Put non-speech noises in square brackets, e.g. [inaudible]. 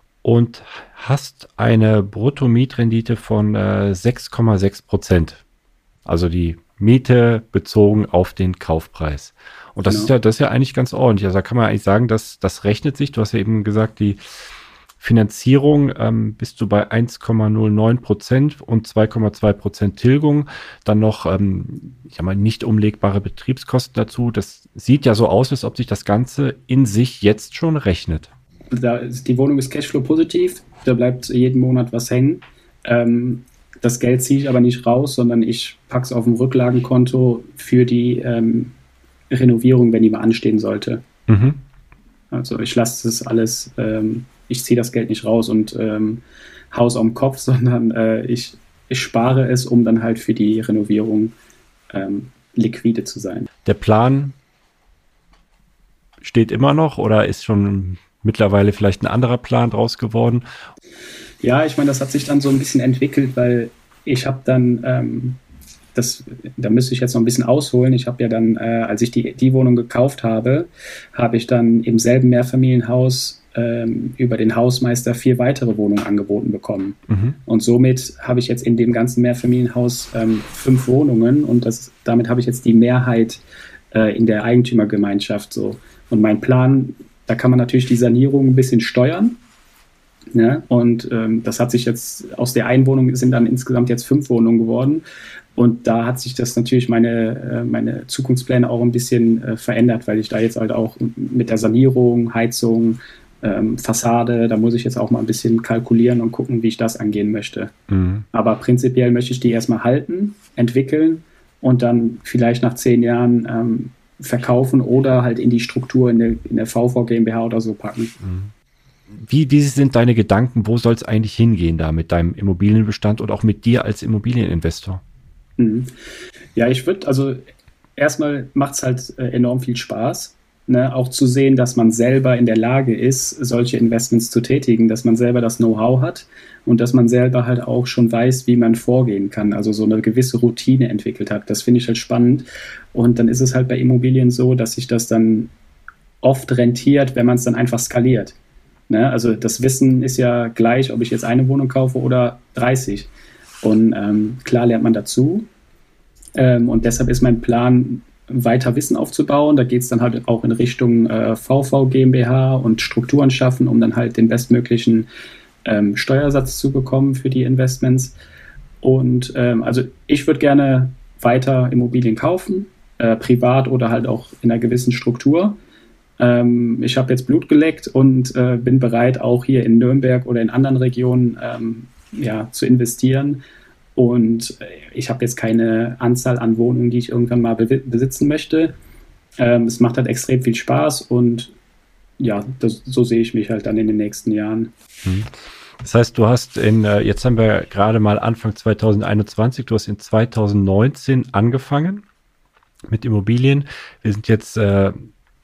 und hast eine Bruttomietrendite von äh, 6,6 Prozent. Also die Miete bezogen auf den Kaufpreis. Und das genau. ist ja, das ist ja eigentlich ganz ordentlich. Also da kann man eigentlich sagen, dass das rechnet sich. Du hast ja eben gesagt, die Finanzierung ähm, bist du bei 1,09 Prozent und 2,2 Prozent Tilgung. Dann noch, ähm, ich sag mal, nicht umlegbare Betriebskosten dazu. Das sieht ja so aus, als ob sich das Ganze in sich jetzt schon rechnet. Da, die Wohnung ist Cashflow positiv. Da bleibt jeden Monat was hängen. Ähm, das Geld ziehe ich aber nicht raus, sondern ich packe es auf dem Rücklagenkonto für die ähm, Renovierung, wenn die mal anstehen sollte. Mhm. Also ich lasse das alles, ähm, ich ziehe das Geld nicht raus und ähm, Haus am Kopf, [laughs] sondern äh, ich, ich spare es, um dann halt für die Renovierung ähm, liquide zu sein. Der Plan steht immer noch oder ist schon mittlerweile vielleicht ein anderer Plan draus geworden? Ja, ich meine, das hat sich dann so ein bisschen entwickelt, weil ich habe dann ähm, das, da müsste ich jetzt noch ein bisschen ausholen. Ich habe ja dann, äh, als ich die, die Wohnung gekauft habe, habe ich dann im selben Mehrfamilienhaus ähm, über den Hausmeister vier weitere Wohnungen angeboten bekommen. Mhm. Und somit habe ich jetzt in dem ganzen Mehrfamilienhaus ähm, fünf Wohnungen und das, damit habe ich jetzt die Mehrheit äh, in der Eigentümergemeinschaft. So. Und mein Plan, da kann man natürlich die Sanierung ein bisschen steuern. Ne? Und ähm, das hat sich jetzt aus der Einwohnung sind dann insgesamt jetzt fünf Wohnungen geworden. Und da hat sich das natürlich meine, äh, meine Zukunftspläne auch ein bisschen äh, verändert, weil ich da jetzt halt auch mit der Sanierung, Heizung, ähm, Fassade, da muss ich jetzt auch mal ein bisschen kalkulieren und gucken, wie ich das angehen möchte. Mhm. Aber prinzipiell möchte ich die erstmal halten, entwickeln und dann vielleicht nach zehn Jahren ähm, verkaufen oder halt in die Struktur in der, in der VV GmbH oder so packen. Mhm. Wie, wie sind deine Gedanken? Wo soll es eigentlich hingehen da mit deinem Immobilienbestand und auch mit dir als Immobilieninvestor? Mhm. Ja, ich würde, also erstmal macht es halt äh, enorm viel Spaß ne, auch zu sehen, dass man selber in der Lage ist, solche Investments zu tätigen, dass man selber das Know-how hat und dass man selber halt auch schon weiß, wie man vorgehen kann, also so eine gewisse Routine entwickelt hat. Das finde ich halt spannend. Und dann ist es halt bei Immobilien so, dass sich das dann oft rentiert, wenn man es dann einfach skaliert. Ne? Also das Wissen ist ja gleich, ob ich jetzt eine Wohnung kaufe oder 30. Und ähm, klar lernt man dazu. Ähm, und deshalb ist mein Plan, weiter Wissen aufzubauen. Da geht es dann halt auch in Richtung äh, VV GmbH und Strukturen schaffen, um dann halt den bestmöglichen ähm, Steuersatz zu bekommen für die Investments. Und ähm, also ich würde gerne weiter Immobilien kaufen, äh, privat oder halt auch in einer gewissen Struktur. Ähm, ich habe jetzt Blut geleckt und äh, bin bereit, auch hier in Nürnberg oder in anderen Regionen ähm, ja, zu investieren und ich habe jetzt keine Anzahl an Wohnungen, die ich irgendwann mal besitzen möchte. Ähm, es macht halt extrem viel Spaß und ja, das, so sehe ich mich halt dann in den nächsten Jahren. Mhm. Das heißt, du hast in, äh, jetzt haben wir gerade mal Anfang 2021, du hast in 2019 angefangen mit Immobilien. Wir sind jetzt äh,